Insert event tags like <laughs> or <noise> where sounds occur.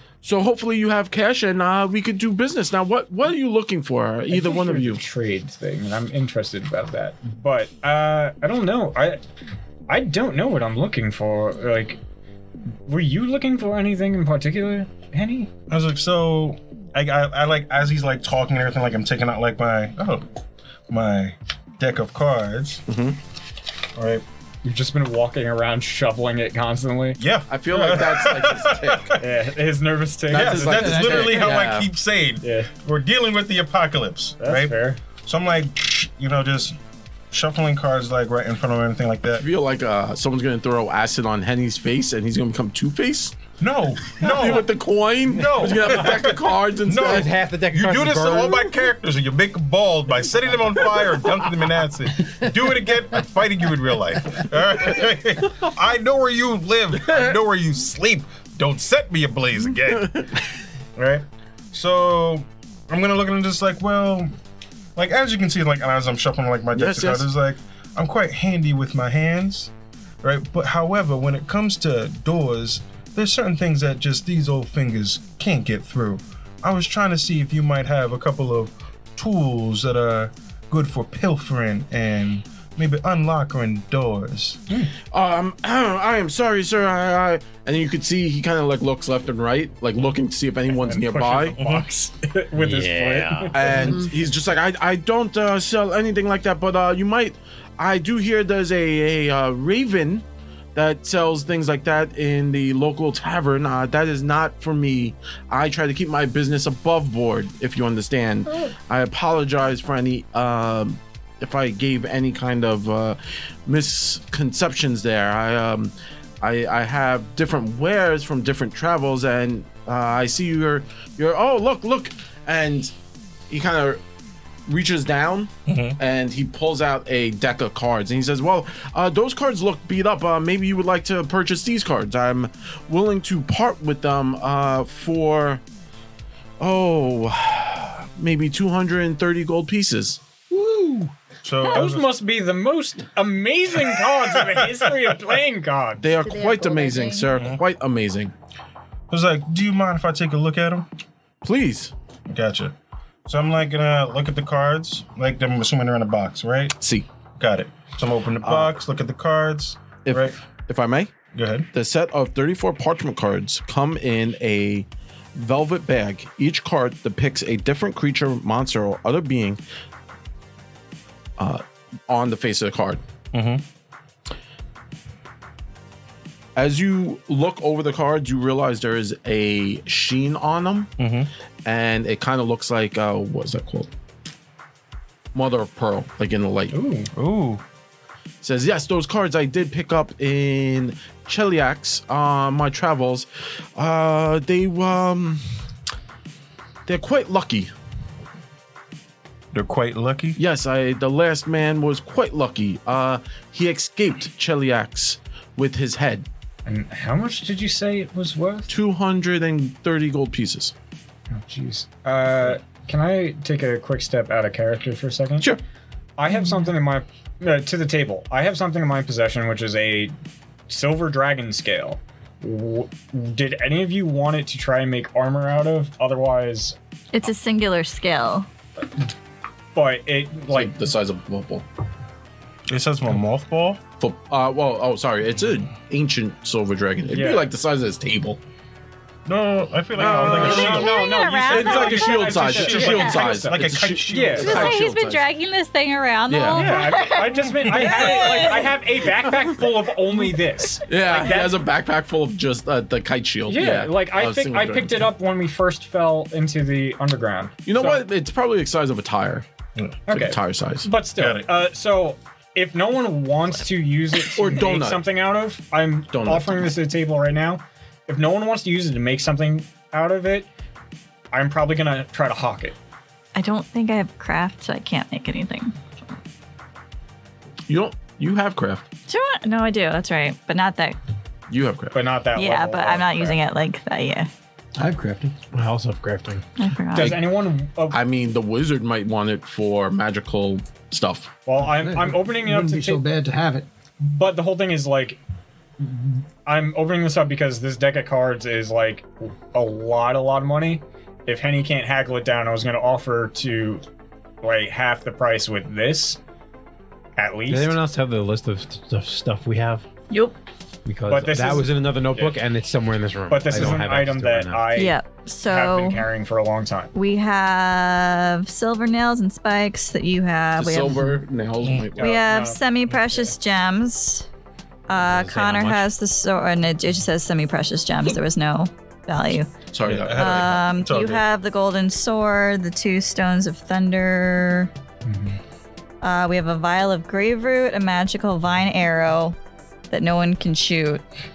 so hopefully you have cash and uh, we could do business. Now what what are you looking for? Either one of Sure, you. trade thing and i'm interested about that but uh i don't know i i don't know what i'm looking for like were you looking for anything in particular henny I was like, so I, I, I like as he's like talking and everything, like I'm taking out like my oh my deck of cards. Mm-hmm. All right. you've just been walking around shoveling it constantly Yeah. I feel like that's like his tick. yeah his nervous tick That's yeah, his, that's like, deck. literally how Yeah. I keep saying yeah we're dealing with the apocalypse, that's right? fair So I'm like, you know, just shuffling cards like right in front of him, anything like I that. feel like uh, someone's gonna throw acid on Henny's face and he's gonna become Two Face. No, <laughs> You no, with the coin? No. He's gonna have a deck of cards and No. stuff. half the deck. You do this to all <laughs> my characters, or you make them bald by setting them on fire or dunking them in acid. Do it again, I'm fighting you in real life. All right? <laughs> I know where you live. I know where you sleep. Don't set me ablaze again. All right? So I'm gonna look at him just like, well, like as you can see, like as I'm shuffling like my Yes, decks, and yes. others, like I'm quite handy with my hands, right? But however, when it comes to doors, there's certain things that just these old fingers can't get through. I was trying to see if you might have a couple of tools that are good for pilfering and maybe unlocking doors. Um, <clears throat> I am sorry, sir. I, I, and you could see he kind of like looks left and right, like looking to see if anyone's nearby. box <laughs> with his foot And he's just like, I, I don't uh, sell anything like that, but uh, you might. I do hear there's a, a uh, raven that sells things like that in the local tavern. Uh, that is not for me. I try to keep my business above board, if you understand. I apologize for any, um, if I gave any kind of uh, misconceptions there. I, um, I, I have different wares from different travels, and uh, I see your, your. Oh, look, look, and he kind of reaches down and he pulls out a deck of cards and he says, "Well, uh, those cards look beat up. Uh, maybe you would like to purchase these cards. I'm willing to part with them uh, for oh, maybe 230 gold pieces." <laughs> So I <laughs> was those must be the most amazing cards in the history of playing cards They are they have quite gold, I amazing, think? sir. Quite amazing. I was like, do you mind if I take a look at them? Please, Gotcha. So I'm like gonna look at the cards. Like I'm assuming they're in a box, right? see Got it. So I'm open the box, look at the cards. if right. if I may. Go ahead. The set of 34 parchment cards come in a velvet bag. Each card depicts a different creature, monster, or other being uh, on the face of the card. As you look over the cards, you realize there is a sheen on them, and it kind of looks like uh, what's that called? Mother of pearl, like in the light Ooh. says yes those cards i did pick up in cheliax on my travels uh they um they're quite lucky They're quite lucky. yes i the last man was quite lucky uh he escaped cheliax with his head and how much did you say it was worth 230 gold pieces Oh, jeez. Uh, can I take a quick step out of character for a second? sure I have something in my uh, to the table. I have something in my possession, which is a silver dragon scale. W- did any of you want it to try and make armor out of? Otherwise, It's a singular skill. but it like the size of a football It says my mothball. Fo- uh well oh sorry it's an ancient silver dragon it'd Yeah. be like the size of this table No, I feel like No, like no, a no, shield. no, no, no, no, It's like a shield Oh, It's a size. It's a shield. shield Yeah. size. Like a It's kite shi- shield. Yeah. it's a Just kite like he's shield been size. dragging this thing around the Yeah. whole Yeah, I, I just meant I have it, like I have a backpack full of only this. Yeah, Like he that- has a backpack full of just uh, the kite shield. Yeah, Yeah, like I Uh, think single I thread. picked it up when we first fell into the underground. You know So- what? It's probably the size of a tire. Like Okay, a tire size. but Got still. it. Uh, so if no one wants to use it to Or make donut. something out of, I'm Donut. offering this at the table right now. If no one wants to use it to make something out of it, I'm probably gonna try to hawk it. I don't think I have craft, so I can't make anything. You don't. You have craft. Do you want- No, I do. That's right, but not that. You have craft. but not that. Yeah, level but of I'm not crap. using it like that. Yeah, I'm crafting. <laughs> I also have crafting. I forgot. Does anyone? oh, I mean, the wizard might want it for magical stuff. well, I'm I'm opening it up Wouldn't to be take, so bad to have it. but the whole thing is like, I'm opening this up because this deck of cards is like a lot, a lot of money. If Henny can't haggle it down, I was gonna offer to like half the price with this, at Does anyone least. else have the list of st- stuff we have? Yup. Because But this that is- was in another notebook and it's somewhere in this room. But this I is don't an have access item to it right that now. I Yeah. have been So carrying for a long time. we have silver nails and spikes that you have. The we have silver nails. might- uh, We Oh, have no. semi-precious gems. Uh, Doesn't say how Connor much. has the sword, and it, it just says semi-precious gems. There was no value. Sorry. Oh, Yeah, I that- had it. Um, It's all you good. have the golden sword, the two stones of thunder. Uh, we have a vial of grave root, a magical vine arrow that no one can shoot.